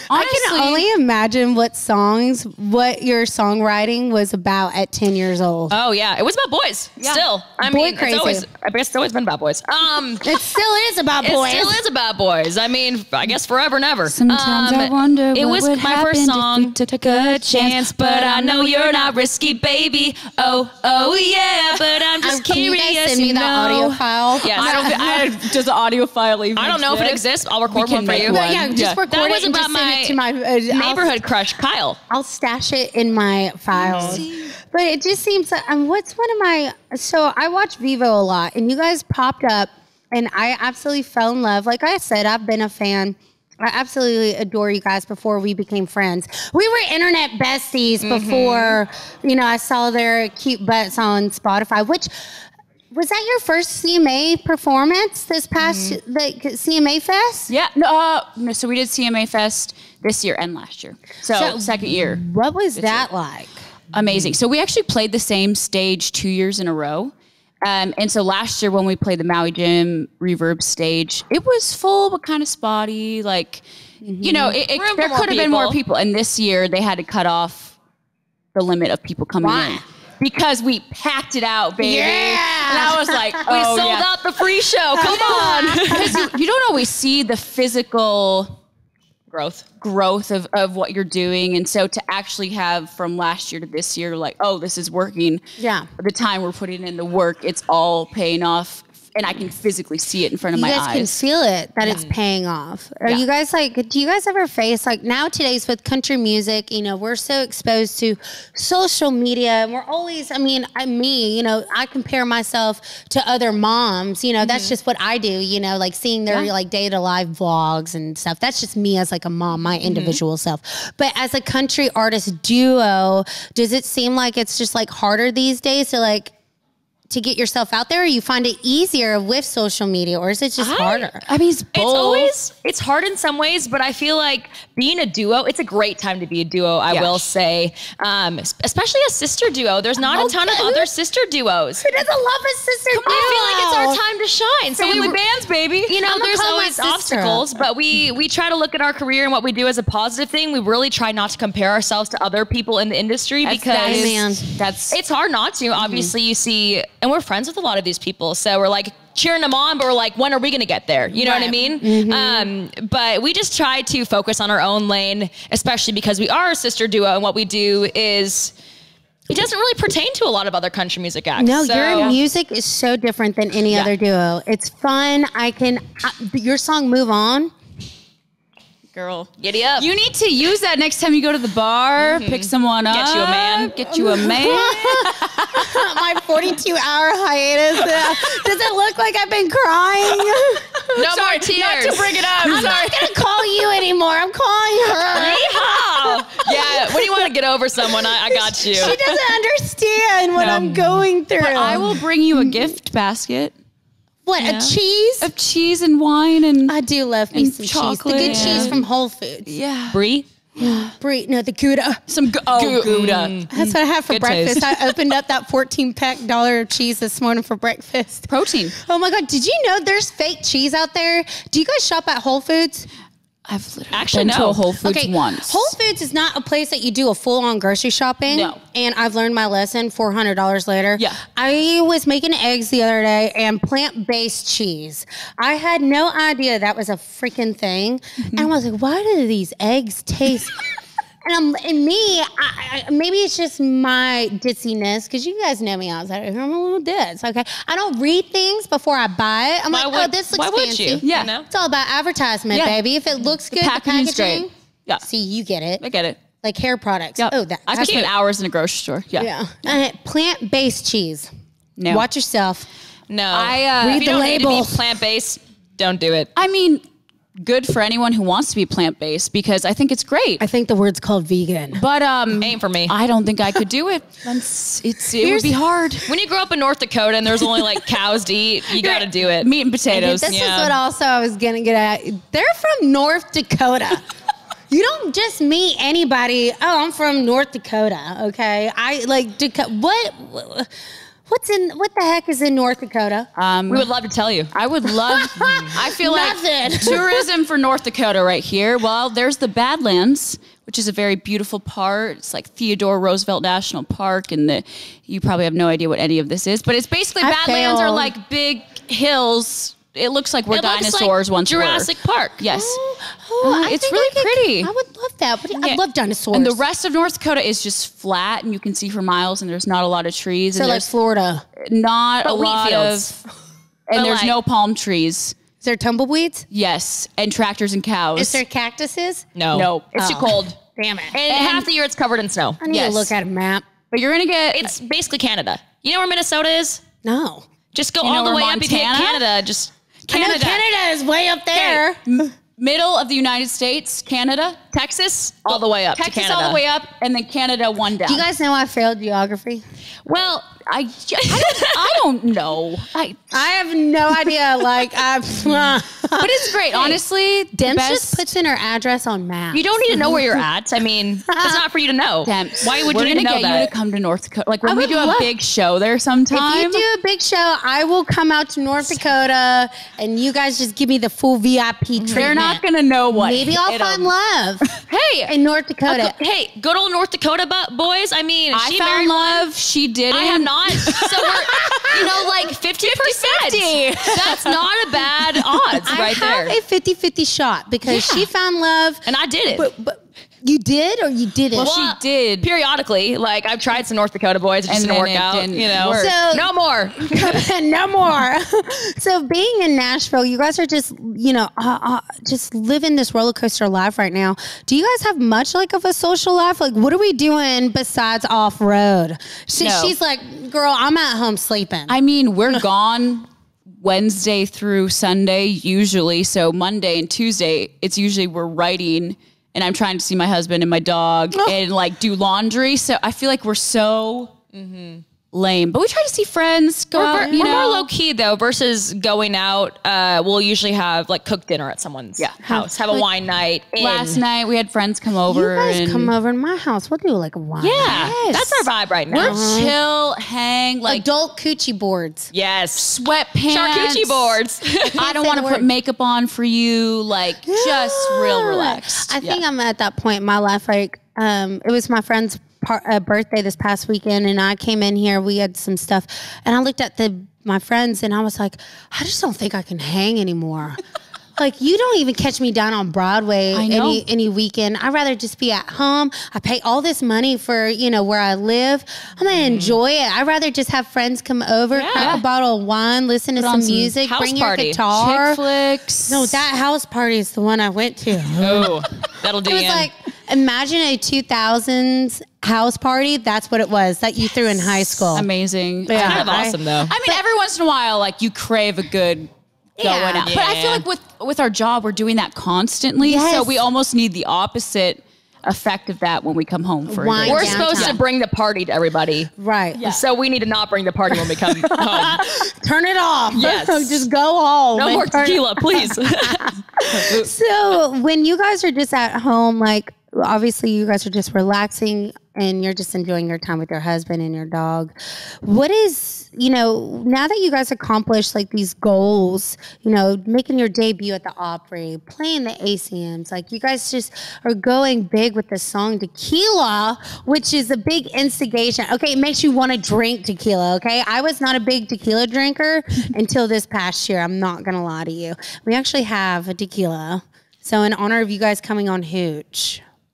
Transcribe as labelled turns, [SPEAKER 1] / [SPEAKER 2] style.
[SPEAKER 1] I can only imagine what songs, what your songwriting was about at 10 years old.
[SPEAKER 2] Oh yeah, it was about boys. Still, I
[SPEAKER 1] Boy
[SPEAKER 2] mean,
[SPEAKER 1] crazy.
[SPEAKER 2] it's always. I guess it's always been about boys. Um,
[SPEAKER 1] it still is about boys.
[SPEAKER 2] it still is about boys. I mean, I guess forever and ever.
[SPEAKER 3] Sometimes I wonder
[SPEAKER 2] It
[SPEAKER 3] what
[SPEAKER 2] was
[SPEAKER 3] would
[SPEAKER 2] my first
[SPEAKER 3] happen if
[SPEAKER 2] song.
[SPEAKER 3] we took
[SPEAKER 2] a chance, but I know you're not risky, baby. Oh, oh yeah, but I'm
[SPEAKER 1] Um,
[SPEAKER 2] just
[SPEAKER 1] can you
[SPEAKER 2] curious.
[SPEAKER 1] guys send me
[SPEAKER 2] you
[SPEAKER 1] that
[SPEAKER 2] know.
[SPEAKER 1] audio file?
[SPEAKER 2] Yes.
[SPEAKER 3] I don't. I, does the audio file even?
[SPEAKER 2] I don't know if it exists. I'll record one for you.
[SPEAKER 3] one.
[SPEAKER 1] Yeah, just
[SPEAKER 3] Yeah.
[SPEAKER 1] record
[SPEAKER 2] That was
[SPEAKER 1] it and
[SPEAKER 2] about
[SPEAKER 1] just send it to my uh, I'll-
[SPEAKER 2] Neighborhood crush, Kyle.
[SPEAKER 1] I'll stash it in my files. But it just seems like um, what's one of my so I watch Vevo a lot and you guys popped up and I absolutely fell in love. Like I said, I've been a fan. I absolutely adore you guys before we became friends. We were internet besties before, you know, I saw their cute butts on Spotify, which was that your first CMA performance this past the CMA Fest?
[SPEAKER 3] Yeah. No, uh, no. So we did CMA Fest this year and last year. So,
[SPEAKER 1] So-
[SPEAKER 3] second year.
[SPEAKER 1] What was that like?
[SPEAKER 3] Amazing. So we actually played the same stage two years in a row. Um, and so last year when we played the Maui Jim Reverb stage, it was full but kind of spotty. Like, you know, it, it, there could have been more
[SPEAKER 2] people.
[SPEAKER 3] And this year they had to cut off the limit of people coming
[SPEAKER 1] Why?
[SPEAKER 3] in because we packed it out, baby.
[SPEAKER 1] Yeah.
[SPEAKER 3] And I was like, oh, We
[SPEAKER 2] sold
[SPEAKER 3] yeah.
[SPEAKER 2] out the free show. Come on.
[SPEAKER 3] because you, you don't always see the physical
[SPEAKER 2] Growth.
[SPEAKER 3] growth of, of what you're doing. And so to actually have from last year to this year, like, oh, this is working.
[SPEAKER 1] Yeah.
[SPEAKER 3] The time we're putting in the work, it's all paying off. And I can physically see it in front of
[SPEAKER 1] you
[SPEAKER 3] my eyes.
[SPEAKER 1] You guys can
[SPEAKER 3] eyes.
[SPEAKER 1] feel it that it's paying off. Are
[SPEAKER 3] Yeah.
[SPEAKER 1] you guys like? Do you guys ever face like now today's with country music? You know, we're so exposed to social media, and we're always. I mean, I me, you know, I compare myself to other moms. You know, that's just what I do. You know, like seeing their
[SPEAKER 3] Mm-hmm. Yeah.
[SPEAKER 1] like day to live vlogs and stuff. That's just me as like a mom, my
[SPEAKER 3] Mm-hmm.
[SPEAKER 1] individual self. But as a country artist duo, does it seem like it's just like harder these days to like? To get yourself out there, or you find it easier with social media, or is it just
[SPEAKER 2] I-
[SPEAKER 1] harder?
[SPEAKER 3] I mean, it's both.
[SPEAKER 2] It's always it's hard in some ways, but I feel like being a duo, it's a great time to be a duo. I
[SPEAKER 3] Yeah.
[SPEAKER 2] will say, um, especially a sister duo. There's not a ton of
[SPEAKER 1] Okay.
[SPEAKER 2] other sister duos.
[SPEAKER 1] Who doesn't love a sister?
[SPEAKER 2] I feel like it's our time to shine. So
[SPEAKER 3] family
[SPEAKER 2] we,
[SPEAKER 3] bands, baby.
[SPEAKER 2] you know,
[SPEAKER 1] I'ma
[SPEAKER 2] there's always obstacles, but we we try to look at our career and what we do as a positive thing. We really try not to compare ourselves to other people in the industry
[SPEAKER 3] That's-
[SPEAKER 2] because
[SPEAKER 3] that is- that's
[SPEAKER 2] it's hard not to. Obviously, you see, and we're friends with a lot of these people, so we're like cheering them on, but we're like, when are we going to get there? You know what I
[SPEAKER 1] Right.
[SPEAKER 2] mean? Um, but we just try to focus on our own lane, especially because we are a sister duo, and what we do is. It doesn't really pertain to a lot of other country music acts.
[SPEAKER 1] No,
[SPEAKER 2] so-
[SPEAKER 1] your music is so different than any
[SPEAKER 2] Yeah.
[SPEAKER 1] other duo. It's fun. I can. I, your song "Move On."
[SPEAKER 3] Girl.
[SPEAKER 2] Giddy up.
[SPEAKER 3] You need to use that next time you go to the bar. Pick someone up.
[SPEAKER 2] Get you a man.
[SPEAKER 3] Get you a man.
[SPEAKER 1] My 42 hour hiatus. Uh, Does it look like I've been crying?
[SPEAKER 2] no more tears.
[SPEAKER 3] Not to bring it up.
[SPEAKER 1] I'm
[SPEAKER 3] Sorry.
[SPEAKER 1] not gonna call you anymore. I'm calling her.
[SPEAKER 2] Yeehaw. yeah, when do you want to get over someone, I, I got you.
[SPEAKER 1] She doesn't understand what I'm going through.
[SPEAKER 3] I will bring you a gift basket
[SPEAKER 1] What a cheese?
[SPEAKER 3] of cheese and wine and
[SPEAKER 1] I do love me some
[SPEAKER 3] chocolate.
[SPEAKER 1] cheese. The good cheese from Whole Foods.
[SPEAKER 3] yeah,
[SPEAKER 2] Brie. Yeah.
[SPEAKER 1] Brie, no, the Gouda.
[SPEAKER 3] some gu- oh Gouda. Mm.
[SPEAKER 1] That's what I had for
[SPEAKER 2] Good
[SPEAKER 1] breakfast. I opened up that 14 pack dollar of cheese this morning for breakfast.
[SPEAKER 3] protein.
[SPEAKER 1] Oh my God, did you know there's fake cheese out there? Do you guys shop at Whole Foods?
[SPEAKER 3] I've literally
[SPEAKER 2] Actually,
[SPEAKER 3] been to a Whole Foods okay. once.
[SPEAKER 1] Whole Foods is not a place that you do a full on grocery shopping.
[SPEAKER 3] No.
[SPEAKER 1] And I've learned my lesson $400 later.
[SPEAKER 3] Yeah.
[SPEAKER 1] I was making eggs the other day and plant based cheese. I had no idea that was a freaking thing.
[SPEAKER 3] Mm-hmm.
[SPEAKER 1] And I was like, why do these eggs taste? And, I'm, and me, I, I, maybe it's just my ditziness because you guys know me outside here. I'm a little ditz. Okay, I don't read things before I buy it. I'm
[SPEAKER 2] Why
[SPEAKER 1] like, oh, this looks
[SPEAKER 2] why would
[SPEAKER 1] fancy.
[SPEAKER 2] you?
[SPEAKER 3] Yeah.
[SPEAKER 2] You know?
[SPEAKER 1] It's all about advertisement,
[SPEAKER 3] Yeah.
[SPEAKER 1] baby. If it looks good, the
[SPEAKER 3] packaging's great.
[SPEAKER 1] packaging.
[SPEAKER 3] Yeah.
[SPEAKER 1] See, you get it.
[SPEAKER 3] I get it.
[SPEAKER 1] Like hair products.
[SPEAKER 3] Yeah.
[SPEAKER 1] Oh, that.
[SPEAKER 3] I could spend hours in a grocery store. Yeah.
[SPEAKER 1] Yeah. And plant based cheese.
[SPEAKER 3] No.
[SPEAKER 1] Watch yourself.
[SPEAKER 2] No.
[SPEAKER 3] I, uh,
[SPEAKER 2] if
[SPEAKER 3] Read
[SPEAKER 2] you
[SPEAKER 1] the
[SPEAKER 2] don't need to
[SPEAKER 1] label.
[SPEAKER 2] plant based, don't do it.
[SPEAKER 3] I mean, good for anyone who wants to be plant based because I think it's great.
[SPEAKER 1] I think the word's called vegan.
[SPEAKER 3] But um,
[SPEAKER 2] Ain't for me.
[SPEAKER 3] I don't think I could do it. It's, it's it would be hard.
[SPEAKER 2] When you grow up in North Dakota and there's only like cows to eat, you got to do it.
[SPEAKER 3] Meat and potatoes.
[SPEAKER 1] This
[SPEAKER 2] yeah.
[SPEAKER 1] is what also I was gonna get at. They're from North Dakota. you don't just meet anybody. Oh, I'm from North Dakota. Okay, I like Dakota. What? What's in? What the heck is in North Dakota?
[SPEAKER 3] Um,
[SPEAKER 2] We would love to tell you.
[SPEAKER 3] I would love. I feel like tourism for North Dakota right here. Well, there's the Badlands, which is a very beautiful part. It's like Theodore Roosevelt National Park, and the you probably have no idea what any of this is, but it's basically
[SPEAKER 1] I
[SPEAKER 3] Badlands are like big hills. It looks like where
[SPEAKER 2] It looks like
[SPEAKER 3] dinosaurs once
[SPEAKER 2] Jurassic
[SPEAKER 3] were.
[SPEAKER 2] Park.
[SPEAKER 3] Yes.
[SPEAKER 1] Oh,
[SPEAKER 3] Uh, it's really
[SPEAKER 1] I could-
[SPEAKER 3] pretty.
[SPEAKER 1] I would love that. But I love dinosaurs.
[SPEAKER 3] And the rest of North Dakota is just flat, and you can see for miles, and there's not a lot of trees,
[SPEAKER 1] so
[SPEAKER 3] and
[SPEAKER 1] like
[SPEAKER 3] there's
[SPEAKER 1] Florida.
[SPEAKER 3] not a
[SPEAKER 2] But wheat
[SPEAKER 3] lot
[SPEAKER 2] fields.
[SPEAKER 3] of, and
[SPEAKER 2] But
[SPEAKER 3] there's
[SPEAKER 2] like-
[SPEAKER 3] no palm trees.
[SPEAKER 1] Is there tumbleweeds?
[SPEAKER 3] Yes, and tractors and cows.
[SPEAKER 1] Is there cactuses?
[SPEAKER 2] No.
[SPEAKER 3] No.
[SPEAKER 2] It's too
[SPEAKER 1] Oh.
[SPEAKER 2] cold.
[SPEAKER 1] Damn it.
[SPEAKER 2] And,
[SPEAKER 3] And-
[SPEAKER 2] half the year it's covered in snow.
[SPEAKER 1] I need
[SPEAKER 3] yes.
[SPEAKER 1] to look at a map.
[SPEAKER 3] but you're gonna get
[SPEAKER 2] It's basically Canada. You know where Minnesota is?
[SPEAKER 1] No.
[SPEAKER 2] Just go
[SPEAKER 3] You
[SPEAKER 2] all the
[SPEAKER 3] where
[SPEAKER 2] way up. You hit Canada. Just
[SPEAKER 1] I know
[SPEAKER 2] Canada.
[SPEAKER 1] Canada is way up there.
[SPEAKER 3] middle of the United States, Canada,
[SPEAKER 2] Texas, all the way up
[SPEAKER 3] Texas
[SPEAKER 2] to Canada.
[SPEAKER 3] all the way up, and then Canada one down.
[SPEAKER 1] Do you guys know I failed geography?
[SPEAKER 2] Well,
[SPEAKER 3] I, I, don't, I don't know. I,
[SPEAKER 1] I have no idea. Like, I,
[SPEAKER 3] but it's great, honestly. Demps
[SPEAKER 1] just puts in her address on maps.
[SPEAKER 2] you don't need to know where you're at. I mean, it's not for you to know.
[SPEAKER 3] Demps.
[SPEAKER 2] Why would
[SPEAKER 3] We're
[SPEAKER 2] you
[SPEAKER 3] gonna
[SPEAKER 2] need to know
[SPEAKER 3] get
[SPEAKER 2] that?
[SPEAKER 3] you to come to North Dakota? Like when
[SPEAKER 1] I
[SPEAKER 3] we
[SPEAKER 1] would
[SPEAKER 3] do a
[SPEAKER 1] love-
[SPEAKER 3] big show there
[SPEAKER 1] If you do a big show, I will come out to North Dakota, and you guys just give me the full VIP treatment.
[SPEAKER 3] they're not gonna know what.
[SPEAKER 1] Maybe I'll
[SPEAKER 3] hit
[SPEAKER 1] find
[SPEAKER 3] 'em.
[SPEAKER 1] love
[SPEAKER 2] hey,
[SPEAKER 1] in North Dakota.
[SPEAKER 2] hey, good old North Dakota bu- boys. I mean,
[SPEAKER 3] I
[SPEAKER 2] she
[SPEAKER 3] found love. She did.
[SPEAKER 2] I have not. So we're, you know, like 50 percent. That's not a bad odds
[SPEAKER 1] I
[SPEAKER 2] right
[SPEAKER 1] have
[SPEAKER 2] there.
[SPEAKER 1] a 50-50 shot because
[SPEAKER 2] Yeah.
[SPEAKER 1] she found love.
[SPEAKER 2] and I did it.
[SPEAKER 1] But, but you did or you didn't?
[SPEAKER 3] Well, she did.
[SPEAKER 2] periodically. Like I've tried some North Dakota boys, it just
[SPEAKER 3] And
[SPEAKER 2] didn't work
[SPEAKER 3] it
[SPEAKER 2] out.
[SPEAKER 3] didn't
[SPEAKER 2] you know,
[SPEAKER 3] work.
[SPEAKER 1] So-
[SPEAKER 2] no more.
[SPEAKER 1] no more. so being in Nashville, you guys are just, you know, uh, uh, just living this roller coaster life right now. Do you guys have much like of a social life? Like, what are we doing besides off road? She,
[SPEAKER 3] No.
[SPEAKER 1] She's like, girl, I'm at home sleeping.
[SPEAKER 3] I mean, we're gone Wednesday through Sunday usually. So Monday and Tuesday, it's usually we're writing and I'm trying to see my husband and my dog and like do laundry. So I feel like we're so mm-hmm. Lame. But we try to see friends, go
[SPEAKER 2] We're,
[SPEAKER 3] out,
[SPEAKER 2] ver-
[SPEAKER 3] you
[SPEAKER 2] we're
[SPEAKER 3] know.
[SPEAKER 2] more low key though. Versus going out, uh, we'll usually have like cooked dinner at someone's
[SPEAKER 3] Yeah.
[SPEAKER 2] house, have a wine night. in-
[SPEAKER 3] Last night we had friends come over.
[SPEAKER 1] You
[SPEAKER 3] over
[SPEAKER 1] guys
[SPEAKER 3] and
[SPEAKER 1] come over to my house. We'll do like wine.
[SPEAKER 2] yeah,
[SPEAKER 1] Yes.
[SPEAKER 2] that's our vibe right now.
[SPEAKER 3] we're chill, hang like
[SPEAKER 1] Adult coochie boards.
[SPEAKER 2] yes,
[SPEAKER 3] sweatpants,
[SPEAKER 2] charcuterie boards.
[SPEAKER 3] I don't want to put makeup on for you, like just real relaxed.
[SPEAKER 1] I
[SPEAKER 3] Yeah.
[SPEAKER 1] think I'm at that point in my life. Like, um, it was my friend's par- uh, birthday this past weekend, and I came in here. We had some stuff, and I looked at the my friends, and I was like, I just don't think I can hang anymore. Like you don't even catch me down on Broadway any any weekend. I'd rather just be at home. I pay all this money for you know where I live. I'm gonna enjoy it. I'd rather just have friends come over,
[SPEAKER 2] Yeah.
[SPEAKER 1] crack a bottle of wine, listen to
[SPEAKER 3] Put on
[SPEAKER 1] some
[SPEAKER 3] some
[SPEAKER 1] music, bring your guitar.
[SPEAKER 3] chick flicks.
[SPEAKER 1] No, that house party is the one I went to.
[SPEAKER 2] oh, that'll do
[SPEAKER 1] It was
[SPEAKER 2] in.
[SPEAKER 1] like imagine a 2000s house party. That's what it was that you threw in high school.
[SPEAKER 3] amazing.
[SPEAKER 1] Yeah.
[SPEAKER 2] kind of awesome though.
[SPEAKER 3] I mean, every once in a while, like you crave a good going
[SPEAKER 1] Yeah.
[SPEAKER 3] out. But I feel like with with our job, we're doing that constantly. So we almost need the opposite effect of that when we come home for
[SPEAKER 1] Wine
[SPEAKER 3] a
[SPEAKER 2] We're
[SPEAKER 3] day.
[SPEAKER 1] downtown.
[SPEAKER 2] supposed to bring the party to everybody.
[SPEAKER 1] right.
[SPEAKER 2] So we need to not bring the party when we come home.
[SPEAKER 1] Turn it off.
[SPEAKER 2] Yes.
[SPEAKER 1] Just go home.
[SPEAKER 2] No more tequila, please.
[SPEAKER 1] So when you guys are just at home, like obviously you guys are just relaxing and you're just enjoying your time with your husband and your dog. What is, you know, now that you guys accomplished like these goals, you know, making your debut at the Opry, playing the ACMs, like you guys just are going big with the song Tequila, which is a big instigation. Okay, it makes you want to drink tequila, okay? I was not a big tequila drinker until this past year. I'm not going to lie to you. We actually have a tequila. So in honor of you guys coming on Hooche,